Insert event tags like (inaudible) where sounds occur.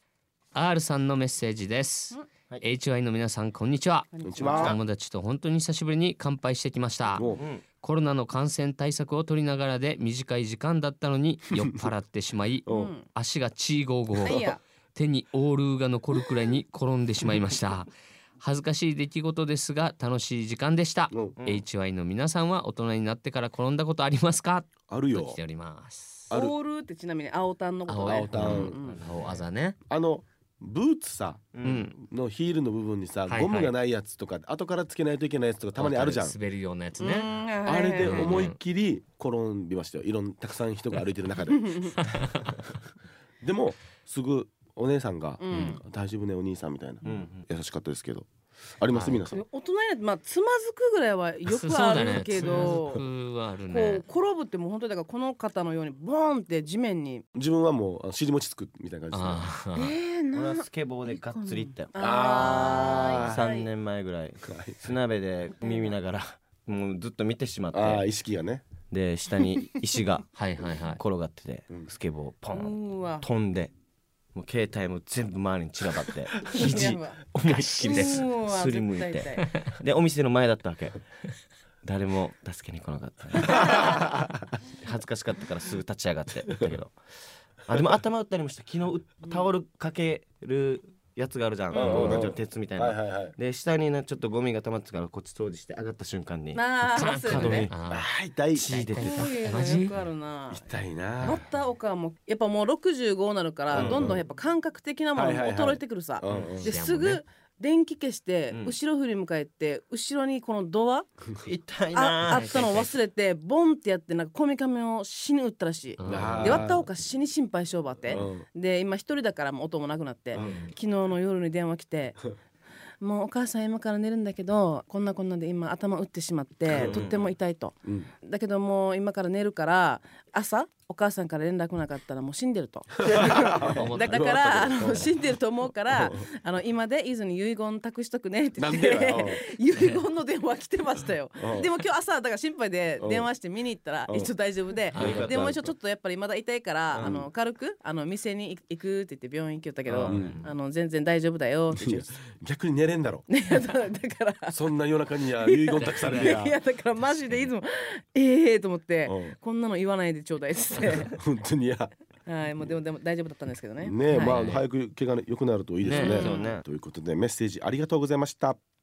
R さんのメッセージです、はい HY の皆さんこんにちはこんにちは友達と本当に久しぶりに乾杯してきましたもううんコロナの感染対策を取りながらで短い時間だったのに酔っ払ってしま (laughs) いうんうん足がチーゴーゴはいーや手にオールが残るくらいに転んでしまいました恥ずかしい出来事ですが楽しい時間でした、うん HY の皆さんは大人になってから転んだことありますかあるとよ来ておりますあるオールってちなみに青タンのことね青タンうん青あざねあのブーツさううんんのヒールの部分にさ、はいはいゴムがないやつとか後からつけないといけないやつとかたまにあるじゃん滑るようなやつうんね、うんあれではいはい思いっきり転びましたよいろんたくさん人が歩いてる中ででもすぐお姉さんがうん「大丈夫ねお兄さん」みたいな、うん優しかったですけどあります、はい皆さん (laughs) 大人になってまあつまずくぐらいは (laughs) よくあるけそど、うだねつまずくはあるこうね転ぶってもう本当にだからこの方のようにボーンって地面に自分はもうあの尻餅つくみたいな感じですねああえー、俺はなスケボーでがっつり行ったよあーー3年前ぐらいはい砂辺で耳ながらもうずっと見てしまっああて意識がねで下に石がはいはいはい転がっててうんスケボーポうンんわ飛んでもう携帯も全部周りに散らば (laughs) ってや肘ば思いっきりですうわすりむい絶て対痛でお店の前だったわけ誰も助けに来なかった恥ずかしかったからすぐ立ち上がってだけどあでも頭打ったりもした昨日うタオルかけるやつがあるじゃん、うんうんうんなんていうの鉄みたいな、はいはいはいで下にねちょっとゴミが溜まってたからこっち掃除して上がった瞬間になあそういうのねああー痛い血出こてういうマジのよくあるな痛いバッなターオカもやっぱもう65になるから、うんどんどんやっぱ感覚的なものも衰えてくるさ、うんうんいでいやすもうねぐ電気消して、うん後ろ振り向かえて後ろにこのドア痛いあなあったのを忘れてボンってやってなんかこめかみを死に打ったらしい、ーあーで割ったほか死に心配しようばって、うんで今一人だからもう音もなくなって、うん昨日の夜に電話来てもうお母さん今から寝るんだけどこんなこんなで今頭打ってしまって、うんとっても痛いとうんだけどもう今から寝るから朝お母さんから連絡なかったらもう死んでると思っただからあの死んでると思うからあの今で伊豆に遺言託しとくねって言なっんでやて (laughs) 遺言の電話来てましたようんでも今日朝だから心配で電話して見に行ったらうん一応大丈夫であよかったでも一応ちょっとやっぱりまだ痛いから、うんあの軽くあの店に行くって言って病院行きよったけど、うんあの全然大丈夫だよってい言やって逆に寝れんだろだからそんな夜中 (laughs) には遺言託されいてややだからマジでいつもええと思ってうんこんなの言わないでちょうだいっつって。本当にいやはい、もうでもでも大丈夫だったんですけどね。ねえ、はいまあ早く怪我が良くなるといいですねねえそうねということでメッセージありがとうございました